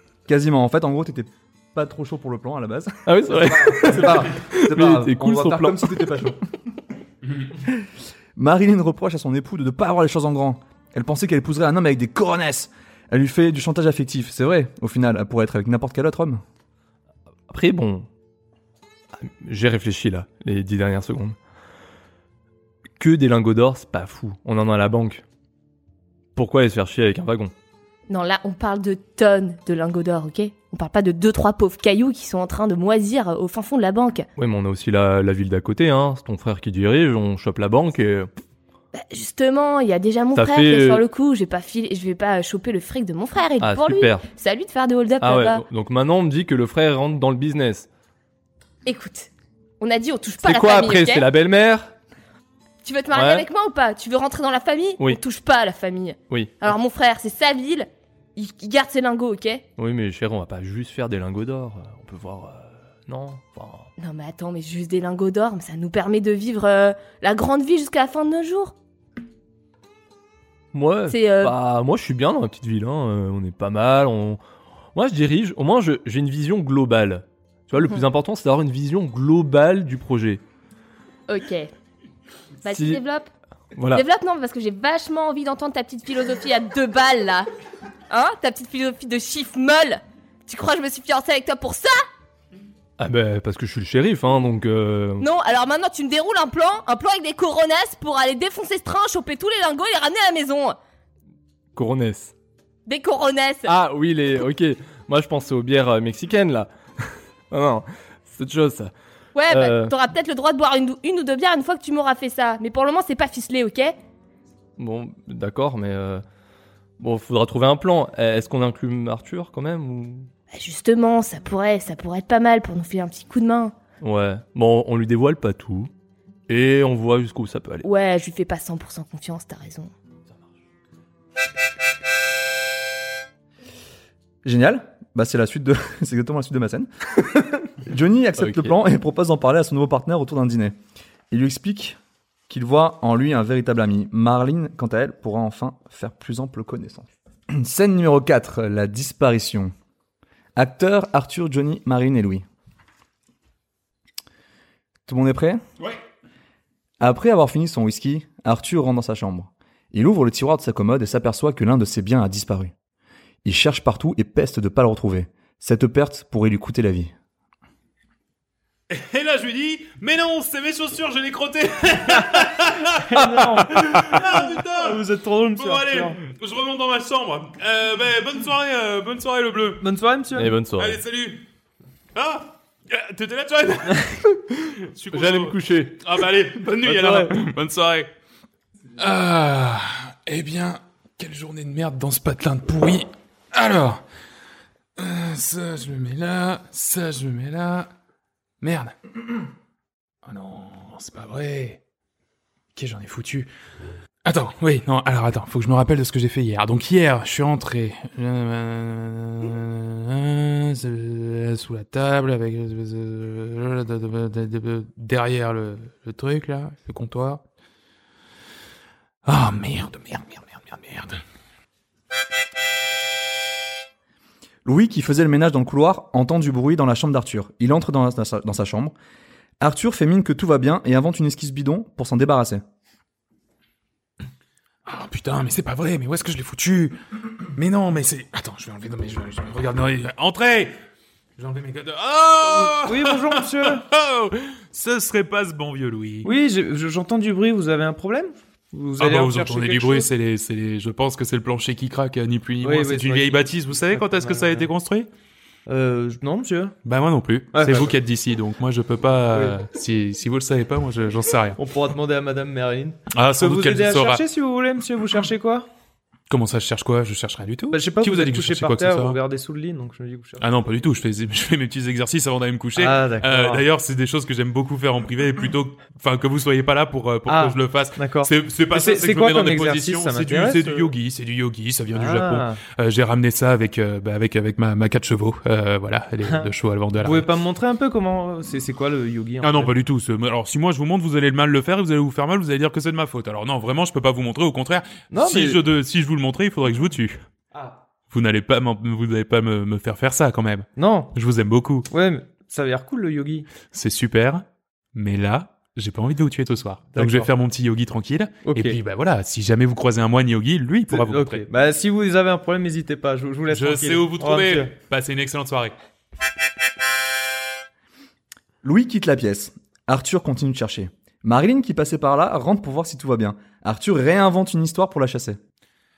quasiment. En fait, en gros, t'étais pas trop chaud pour le plan à la base. ah oui, c'est vrai. C'est pas grave. C'est Mais pas grave. t'es cool On va sur faire plan. comme si t'étais pas chaud. Marilyn reproche à son époux de ne pas avoir les choses en grand. Elle pensait qu'elle épouserait un homme avec des coronesses. Elle lui fait du chantage affectif. C'est vrai, au final, elle pourrait être avec n'importe quel autre homme. Après, bon. J'ai réfléchi là, les dix dernières secondes. Que des lingots d'or, c'est pas fou. On en a à la banque. Pourquoi aller se faire chier avec un wagon Non, là, on parle de tonnes de lingots d'or, ok On parle pas de deux, trois pauvres cailloux qui sont en train de moisir euh, au fin fond de la banque. Ouais, mais on a aussi la, la ville d'à côté, hein. C'est ton frère qui dirige, on chope la banque et. Bah, justement, il y a déjà mon Ça frère fait, qui est sur euh, le coup. Je vais pas, filer- je vais pas choper le fric de mon frère. Il est Ah, pour lui. Oh super. C'est à lui de faire des hold-up Ah ouais, là-bas. donc- donc maintenant on me dit que le frère rentre dans le business. Écoute, on a dit on touche pas à C'est la quoi famille. après ok C'est la belle-mère Tu veux te marier Ouais. avec moi ou pas Tu veux rentrer dans la famille Oui. On touche pas à la famille. Oui. Alors mon frère, c'est sa ville. Il il garde ses lingots, ok Oui, mais chérie, on va pas juste faire des lingots d'or. Euh, On peut voir. euh, non. Enfin, Non mais attends, mais juste des lingots d'or, mais ça nous permet de vivre euh, la grande vie jusqu'à la fin de nos jours. moi, C'est euh, bah, moi, je suis bien dans ma petite ville. hein, euh, On est pas mal. On... Moi, je dirige. Au moins, je- j'ai une vision globale. Tu vois, le Hmm. plus important, c'est d'avoir une vision globale du projet. ok. Bah Si- tu développes. Voilà. Développe non parce que j'ai vachement envie d'entendre ta petite philosophie à deux balles là. Hein Ta petite philosophie de chiffre molle. Tu crois que je me suis fiancée avec toi pour ça Ah ben, parce que je suis le shérif, hein, donc. euh, Non, alors maintenant tu me déroules un plan, un plan avec des coronas pour aller défoncer ce train, choper tous les lingots et les ramener à la maison. Coronesse. Des coronas. Ah oui, les. Ok. Moi, je pensais aux bières euh, mexicaines là. non, non. C'est autre chose ça. ouais, bah, euh. t'auras peut-être le droit de boire une, ou- une ou deux bières une fois que tu m'auras fait ça. Mais pour le moment, c'est pas ficelé, ok Bah, Bon, d'accord, mais. euh, Bon, faudra trouver un plan. Euh, Est-ce qu'on inclut Arthur quand même ou... Bah, Justement, ça pourrait, ça pourrait être pas mal pour nous filer un petit coup de main. Ouais. Bon, on lui dévoile pas tout. Et on voit jusqu'où ça peut aller. Ouais, je lui fais pas 100% confiance, t'as raison. Génial. Bah, c'est la suite de, c'est exactement la suite de ma scène. Johnny accepte Ok. le plan et propose d'en parler à son nouveau partenaire autour d'un dîner. Il lui explique qu'il voit en lui un véritable ami. Marlene, quant à elle, pourra enfin faire plus ample connaissance. Scène numéro 4, la disparition. Acteurs Arthur, Johnny, Marine et Louis. Tout le monde est prêt Ouais. Après avoir fini son whisky, Arthur rentre dans sa chambre. Il ouvre le tiroir de sa commode et s'aperçoit que l'un de ses biens a disparu. Il cherche partout et peste de ne pas le retrouver. Cette perte pourrait lui coûter la vie. Et là, je lui dis, mais non, c'est mes chaussures, je les crotté. ah putain Vous êtes trop drôle, Bon, allez, je remonte dans ma chambre. Euh, ben, bonne soirée, euh, bonne soirée, le bleu. Bonne soirée, monsieur. Eh Et bonne soirée. Allez, salut. Ah Euh, T'étais là, John Je suis content. J'allais me coucher. Ah bah allez, bonne nuit Bonne alors. Bonne soirée. Ah, eh bien, quelle journée de merde dans ce patelin de pourri. Alors, euh, ça je le mets là, ça je le mets là. Merde. Oh non, c'est pas vrai. Ok, j'en ai foutu. Attends, oui, non, alors attends, faut que je me rappelle de ce que j'ai fait hier. Donc hier, je suis rentré euh, sous la table avec euh, derrière le, le truc là, le comptoir. Ah merde, merde, merde, merde, merde, merde. Louis, qui faisait le ménage dans le couloir, entend du bruit dans la chambre d'Arthur. Il entre dans, la- dans sa, dans sa chambre. Arthur fait mine que tout va bien et invente une esquisse bidon pour s'en débarrasser. Ah putain, mais c'est pas vrai, mais où est-ce que je l'ai foutu Mais non, mais c'est. Attends, je vais enlever. Non, mais je vais, je vais regarder dans les- Entrez Je vais enlever mes codes. Oh Oui, bonjour, monsieur. Oh Ce serait pas ce bon vieux Louis. Oui, j'ai- je- j'entends du bruit. Vous avez un problème Vous Ah allez bah en vous chercher entendez du quelque bruit, chose c'est les, c'est les- je pense que c'est le plancher qui craque, euh, ni plus ni Oui, moins. oui, c'est c'est une vrai. vieille bâtisse. Vous savez quand est-ce que ça a été construit Euh, je- non, monsieur. Bah moi non plus. Ouais, c'est bah, vous bah. qui êtes d'ici, donc moi je peux pas. euh, si, si vous le savez pas, moi je- j'en sais rien. On pourra demander à Madame Marilyn. Ah Je peux sans doute vous aider qu'elle à saura. chercher si vous voulez, monsieur. Vous cherchez quoi Comment ça, je cherche quoi Je cherche rien du tout. Bah, je sais pas. Qui vous a êtes dit que je couché cherchais par quoi que ce terre, soit Vous regardez sous le lit, donc je me dis que vous cherchez. Ah non, pas du tout. Je fais, je fais mes petits exercices avant d'aller me coucher. Ah, Euh, d'accord. D'ailleurs, c'est des choses que j'aime beaucoup faire en privé, et plutôt, que- enfin, que vous soyez pas là pour euh, pour Ah. que je le fasse. D'accord. C'est c'est pas Mais ça. c'est- C'est c'est que je me quoi mets dans comme des exercice positions. Ça C'est du, m'intéresse, c'est du euh. yogi, c'est du yogi. Ça vient du Japon. Ah. Euh, j'ai ramené ça avec, euh, bah, avec, avec ma, ma 4 chevaux. Euh, voilà, les deux chevaux allemands de la Vous pouvez pas me montrer un peu comment c'est c'est quoi le yogi en Ah non, fait pas du tout. c'est- Alors, si moi je vous montre, vous allez le mal le faire et vous allez vous faire mal, vous allez dire que c'est de ma faute. Alors, non, vraiment, je peux pas vous montrer. Au contraire, Non, bah, si, mais je de- si je vous le montrais, il faudrait que je vous tue. Ah. Vous n'allez pas, m'en- vous n'allez pas me, me faire faire ça quand même. non. Je vous aime beaucoup. Ouais, mais ça a l'air cool le yogi. C'est super. Mais là, j'ai pas envie de vous tuer ce soir. Donc, D'accord. je vais faire mon petit yogi tranquille. Ok. Et puis, bah voilà, si jamais vous croisez un moine yogi, lui, il pourra vous Ok. montrer. Bah si vous avez un problème, n'hésitez pas. Je, je vous laisse. Je tranquille. sais où vous Au revoir, trouver. monsieur. Passez une excellente soirée. Louis quitte la pièce. Arthur continue de chercher. Marilyn, qui passait par là, rentre pour voir si tout va bien. Arthur réinvente une histoire pour la chasser.